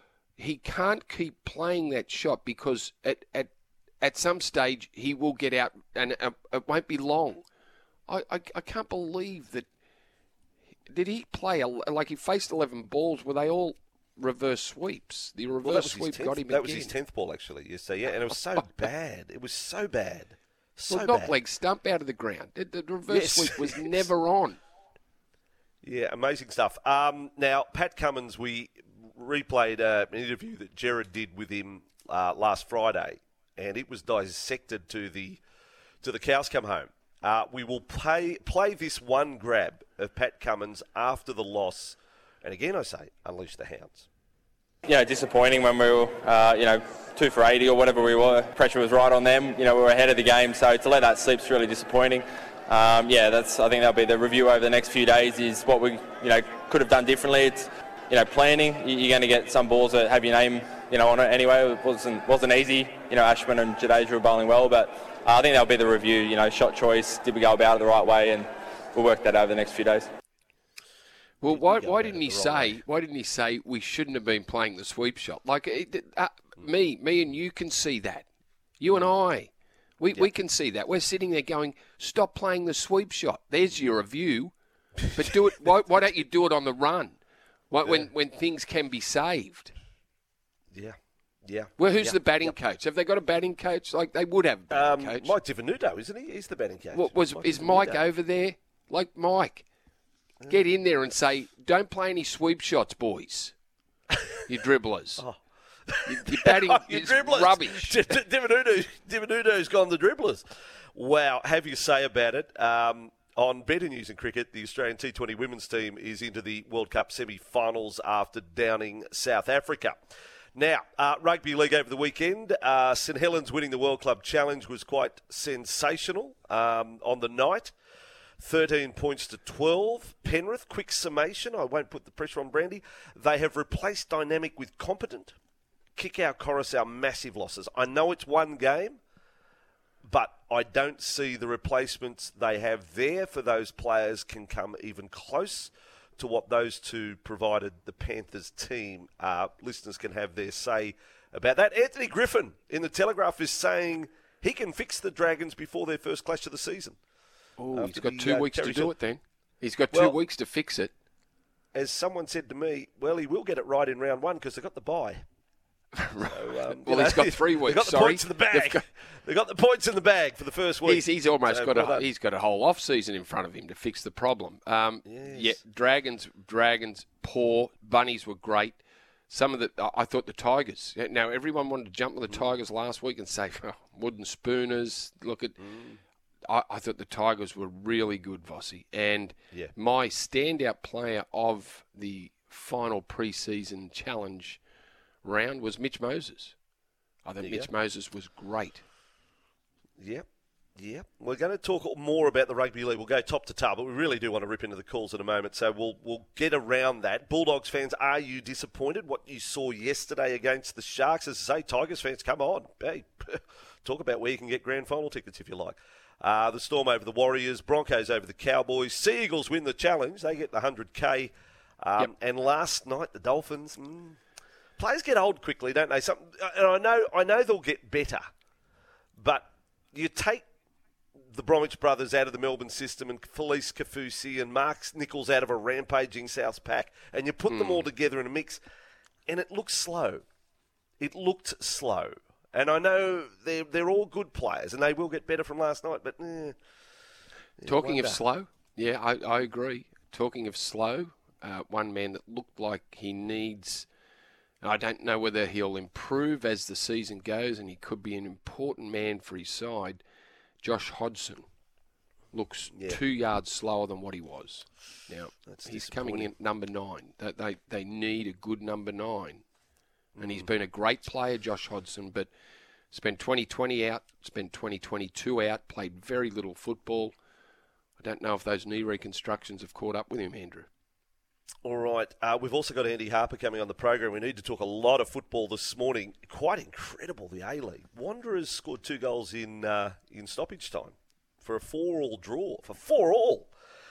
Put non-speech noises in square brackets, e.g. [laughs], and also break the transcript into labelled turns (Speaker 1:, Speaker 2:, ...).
Speaker 1: he can't keep playing that shot because at at at some stage he will get out and uh, it won't be long. I, I I can't believe that. Did he play a, like he faced eleven balls? Were they all reverse sweeps? The reverse
Speaker 2: well, that was, his
Speaker 1: sweep
Speaker 2: 10th,
Speaker 1: got him
Speaker 2: that was his tenth ball, actually. You see, yeah, and it was so [laughs] bad. It was so bad. So
Speaker 1: well, knock
Speaker 2: bad.
Speaker 1: leg stump out of the ground. The, the reverse
Speaker 2: Yes,
Speaker 1: sweep was
Speaker 2: yes. [laughs]
Speaker 1: never on.
Speaker 2: Yeah, amazing stuff. Um, now, Pat Cummins, we replayed uh, an interview that Gerard did with him uh, last Friday, and it was dissected to the to the cows come home. Uh, we will play play this one grab of Pat Cummins after the loss, and again I say, unleash the hounds.
Speaker 3: You know, disappointing when we were, uh, you know, two for 80 or whatever we were. Pressure was right on them. You know, we were ahead of the game, so to let that slip is really disappointing. Um, yeah, that's. I think that'll be the review over the next few days. Is what we, you know, could have done differently. It's, you know, planning. You- You're going to get some balls that have your name, you know, on it anyway. It wasn't wasn't easy. You know, Ashwin and Jadeja were bowling well, but uh, I think that'll be the review. You know, shot choice. Did we go about it the right way? And we'll work that over the next few days.
Speaker 1: Well, why, why didn't he say?
Speaker 2: way.
Speaker 1: Why didn't he say we shouldn't have been playing the sweep shot? Like it, uh, me, me and you can see that. You and I, we we can see that. We're sitting there going, "Stop playing the sweep shot." There's your review, but do it. Why, why don't you do it on the run? Why, When when things can be saved.
Speaker 2: Yeah, yeah.
Speaker 1: Well, who's
Speaker 2: yeah.
Speaker 1: the batting coach? Have they got a batting coach? Like they would have a batting
Speaker 2: Um,
Speaker 1: coach.
Speaker 2: Mike Di Venuto, isn't he? He's the batting coach.
Speaker 1: What was is Mike over there? Like Mike, get in there and say, "Don't play any sweep shots, boys. You dribblers. Your, your batting [laughs]
Speaker 2: Oh,
Speaker 1: is
Speaker 2: dribblers.
Speaker 1: rubbish." [laughs]
Speaker 2: D- D- Di Venuto, Divenuto's gone the dribblers. Wow, have you say about it? Um, on better news in cricket, the Australian T20 women's team is into the World Cup semi-finals after downing South Africa. Now, uh, rugby league over the weekend, uh, St Helens winning the World Club Challenge was quite sensational um, on the night. 13 points to 12. Penrith, quick summation. I won't put the pressure on Brandy. They have replaced dynamic with competent. Kick our Coruscant massive losses. I know it's one game, but I don't see the replacements they have there for those players can come even close to what those two provided the Panthers team. Uh, listeners can have their say about that. Anthony Griffin in the Telegraph is saying he can fix the Dragons before their first clash of the season.
Speaker 1: Oh, he's got
Speaker 2: the,
Speaker 1: two
Speaker 2: uh,
Speaker 1: weeks to do it. Then he's got two
Speaker 2: Well-
Speaker 1: weeks to fix it.
Speaker 2: As someone said to me, well, he will get it right in round one because they've got the bye. [laughs] So, um,
Speaker 1: Well, he's got [laughs] three
Speaker 2: They've
Speaker 1: weeks,
Speaker 2: got the
Speaker 1: sorry.
Speaker 2: points in the bag.
Speaker 1: They've got- [laughs]
Speaker 2: They've got the points in the bag for the first week.
Speaker 1: He's, he's almost
Speaker 2: So,
Speaker 1: got
Speaker 2: well
Speaker 1: a
Speaker 2: done.
Speaker 1: he's got a whole off season in front of him to fix the problem. Um, Yeah, dragons, dragons, poor. Bunnies were great. Some of the I- thought the Tigers. Now everyone wanted to jump with the Tigers last week and say oh, wooden spooners. Look at. I, I thought the Tigers were really good, Vossi, and
Speaker 2: Yeah.
Speaker 1: my standout player of the final preseason challenge round was Mitch Moses. I
Speaker 2: you
Speaker 1: Mitch Moses was great.
Speaker 2: Yep. Yeah, we're going to talk more about the rugby league. We'll go top to tail, but we really do want to rip into the calls in a moment. So we'll we'll get around that. Bulldogs fans, are you disappointed what you saw yesterday against the Sharks? As I say, Tigers fans, come on, hey, [laughs] talk about where you can get grand final tickets if you like. Uh, the Storm over the Warriors, Broncos over the Cowboys, Sea Eagles win the challenge. They get the 100k. Um, yep. And last night, the Dolphins. Mm, players get old quickly, don't they? Some, and I know, I know they'll get better, but you take the Bromwich brothers out of the Melbourne system and Felise Kaufusi and Mark Nicholls out of a rampaging South pack, and you put mm. them hmm. all together in a mix, and it looks slow. It looked slow. And I know they're, they're all good players, and they will get better from last night, but. Eh,
Speaker 1: Talking of slow, yeah, I, I agree. Talking of slow, uh, one man that looked like he needs. I don't know whether he'll improve as the season goes, and he could be an important man for his side Josh Hodgson looks yeah. two yards slower than what he was. Now That's he's coming in at number nine. They, they they need a good number nine, and he's been a great player, Josh Hodgson. But spent 2020 out, spent 2022 out, played very little football. I don't know if those knee reconstructions have caught up with him, Andrew.
Speaker 2: All right. Uh, we've also got Andy Harper coming on the program. We need to talk a lot of football this morning. Quite incredible, the A League. Wanderers scored two goals in uh, in stoppage time for a four-all draw. For four-all.